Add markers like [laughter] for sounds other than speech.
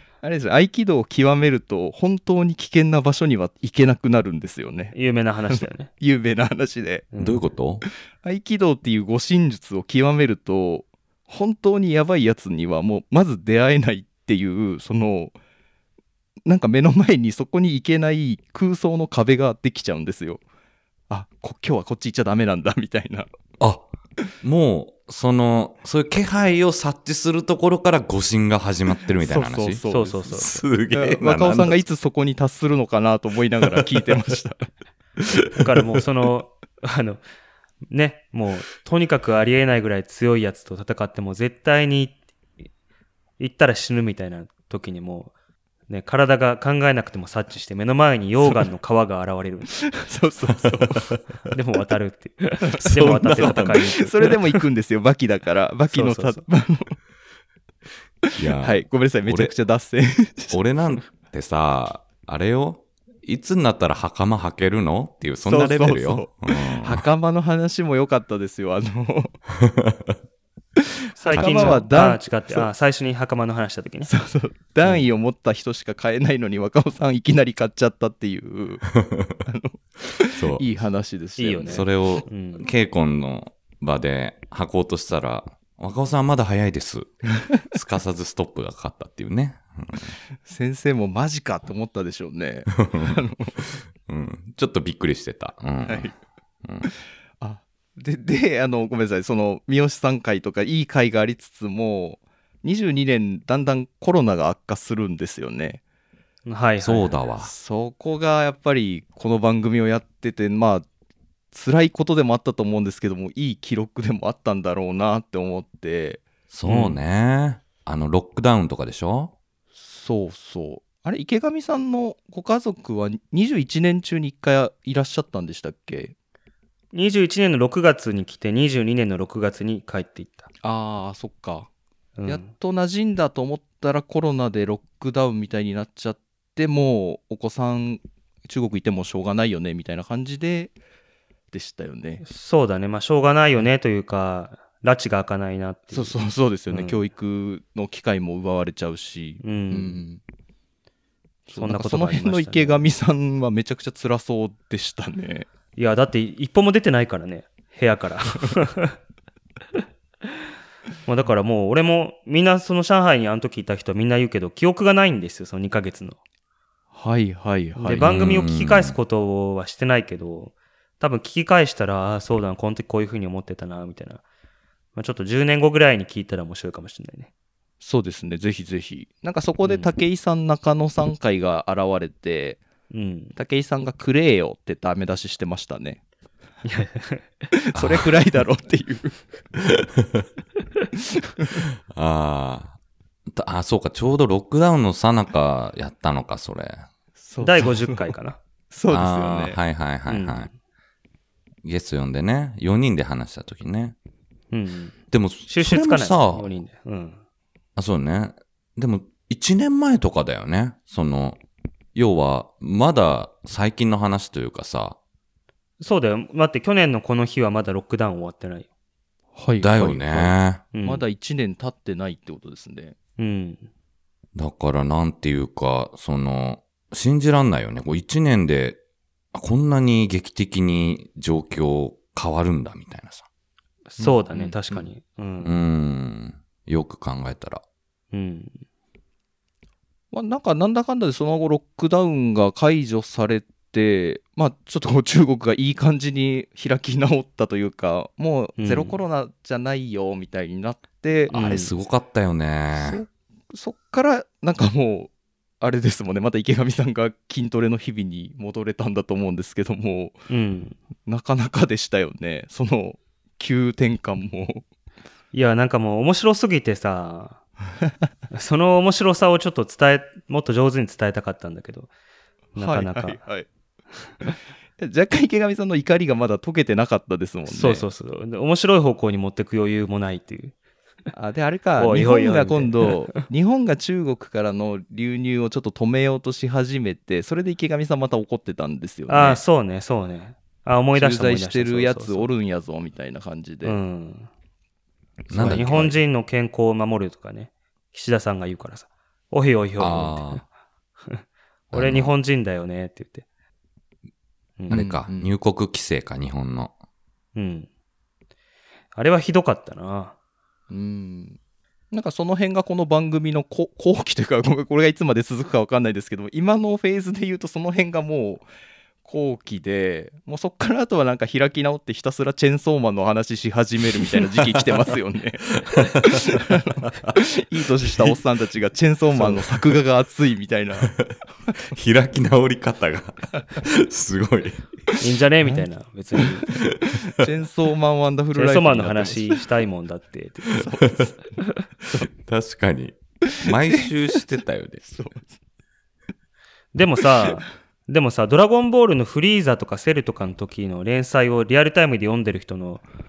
あれですね合気道を極めると本当に危険な場所には行けなくなるんですよね有名な話だよね。有名な話でうんどういうこと合気道っていう護身術を極めると本当にやばいやつにはもうまず出会えないっていうそのなんか目の前にそこに行けない空想の壁ができちゃうんですよあこ今日はこっち行っちゃダメなんだみたいなあ、もう、その、そういう気配を察知するところから誤信が始まってるみたいな話。そうそそうそううそうそう。すげえな。若尾さんがいいつそこに達するのかなと思いながら聞いてましただからもうその、 [laughs] あの、ね、もうとにかくありえないぐらい強いやつと戦っても絶対に行ったら死ぬみたいな時にもう、ね、体が考えなくても察知して目の前に溶岩の川が現れる。そうそうそうでも渡るって [laughs] いう。でも渡って戦いに行くそれでも行くんですよ、バキだから。バキのた、そうそうや、はい、ごめんなさい、めちゃくちゃ脱線。俺なんてさ、あれよ。いつになったら袴履けるのっていう、そんなレベルよ。うん [laughs] 袴の話も良かったですよ、あの、最近の袴は男あ違って、あ最初に袴の話した時ね。そうそう [laughs] 段位を持った人しか買えないのに若尾さんいきなり買っちゃったっていうそう。いい話でしたよいいよね。ねそれをうん、稽古の場で履こうとしたら、若尾さんまだ早いです。すかさずストップがかかったっていうね。先生もマジかと思ったでしょうね。うんうん。ちょっとびっくりしてた。うん。はいうんあでであのごめんなさいその三好さん会とかいい会がありつつも22年だんだんコロナが悪化するんですよね。はいはい、はい。そうだわ。そこがやっぱりこの番組をやっててまあ辛いことでもあったと思うんですけどもいい記録でもあったんだろうなって思ってそうね。あの、ロックダウンとかでしょそうそう。あれ、池上さんのご家族は21年中に1回いらっしゃったんでしたっけ21年の6月に来て、22年の6月に帰っていった。ああ、そっか。うんやっと馴染んだと思ったらコロナでロックダウンみたいになっちゃってもうお子さん中国いてもしょうがないよねみたいな感じででしたよね。そうだね。まあ、しょうがないよねというか、拉致が開かないなっていう。そうそうそうですよね、うん教育の機会も奪われちゃうし、ううんん。そそんななんかこそとがのありましたね辺の池上さんはめちゃくちゃ辛そうでしたね。いや、だって一歩も出てないからね。部屋から。 [laughs] まあだからもう俺もみんなその上海にあの時いた人はみんな言うけど記憶がないんですよ、その2ヶ月の。はいはいはで、い。番組を聞き返すことはしてないけど、多分聞き返したら、ああ、そうだな、この時こういうふうに思ってたな、みたいな。まあ、ちょっと10年後ぐらいに聞いたら面白いかもしれないね。そうですね、ぜひぜひ。なんかそこうでん武井さん、中野さん会が現れて、うん。武井さんがくれよってダメ出ししてましたね。それくらいだろっていう。 [laughs] ああ。たあ、そうか、ちょうどロックダウンのさなかやったのか、それ。そう第50回かな。そうですよあねー。はいはいはいはい。うんゲスト呼んでね、4人で話した時ね。うん。でも、収集つかない。そ4れもさ、人で。うん。あ、そうね。でも、1年前とかだよね。その、要は、まだ最近の話というかさ、そうだよ。待って、去年のこの日はまだロックダウン終わってないよ。はいだよね。うん、まだ1年経ってないってことですね。うん。だから、なんていうか、その、信じらんないよね。こう1年で、あこんなに劇的に状況変わるんだ、みたいなさ。そうだうね、ん確かに。う。うんん。よく考えたら。うん。まあ、なんかなんだかんだでその後ロックダウンが解除されて、まあ、ちょっとこう中国がいい感じに開き直ったというかもうゼロコロナじゃないよみたいになって、うんあれすごかったよね。そそっからなんかもうあれですもんねまた池上さんが筋トレの日々に戻れたんだと思うんですけどもうん。なかなかでしたよねその急転換も。いや、なんかもう面白すぎて [laughs] さ、その面白さをちょっと伝え、もっと上手に伝えたかったんだけど、なかなか。はいはいはい [laughs] 若干池上さんの怒りがまだ解けてなかったですもんね。そうそうそう。で面白い方向に持ってく余裕もないっていう。あであれかおい日おい本おいが今度日本が中国からの流入をちょっと止めようとし始めてそれで池上さんまた怒ってたんですよね。ああ、そうね、そうね。あ思い出駐した思い在出した。してるやつおるるんやぞみたいな感じで、うん。なんだっ日け本人の健康を守るとかね、岸田さんが言うからさ、おひおひおひあー [laughs] 俺日本人だよねって言って。うんあれか、うんうん入国規制か、日本の。 [laughs] うん。あれはひどかったな。うんなんかその辺がこの番組のこ後期というかごめんこれがいつまで続くか分かんないですけど今のフェーズで言うとその辺がもう後期でもうそっからあとはなんか開き直ってひたすらチェンソーマンの話し始めるみたいな時期来てます [laughs] よねいい年したおっさんたちがチェンソーマンの作画が熱いみたい [laughs] な開き直り方が、 [laughs] すごい。いいんじゃねみたい [laughs] な。別に。チェンソーマンワンダフチルェンライソフーになマっンてのます話したいもんだってって。確かに。毎週してたよね。 [laughs] でもさ、でもさ、ドラゴンボールのフリーザとかセルとかの時の連載をリアルタイムで読んでる人の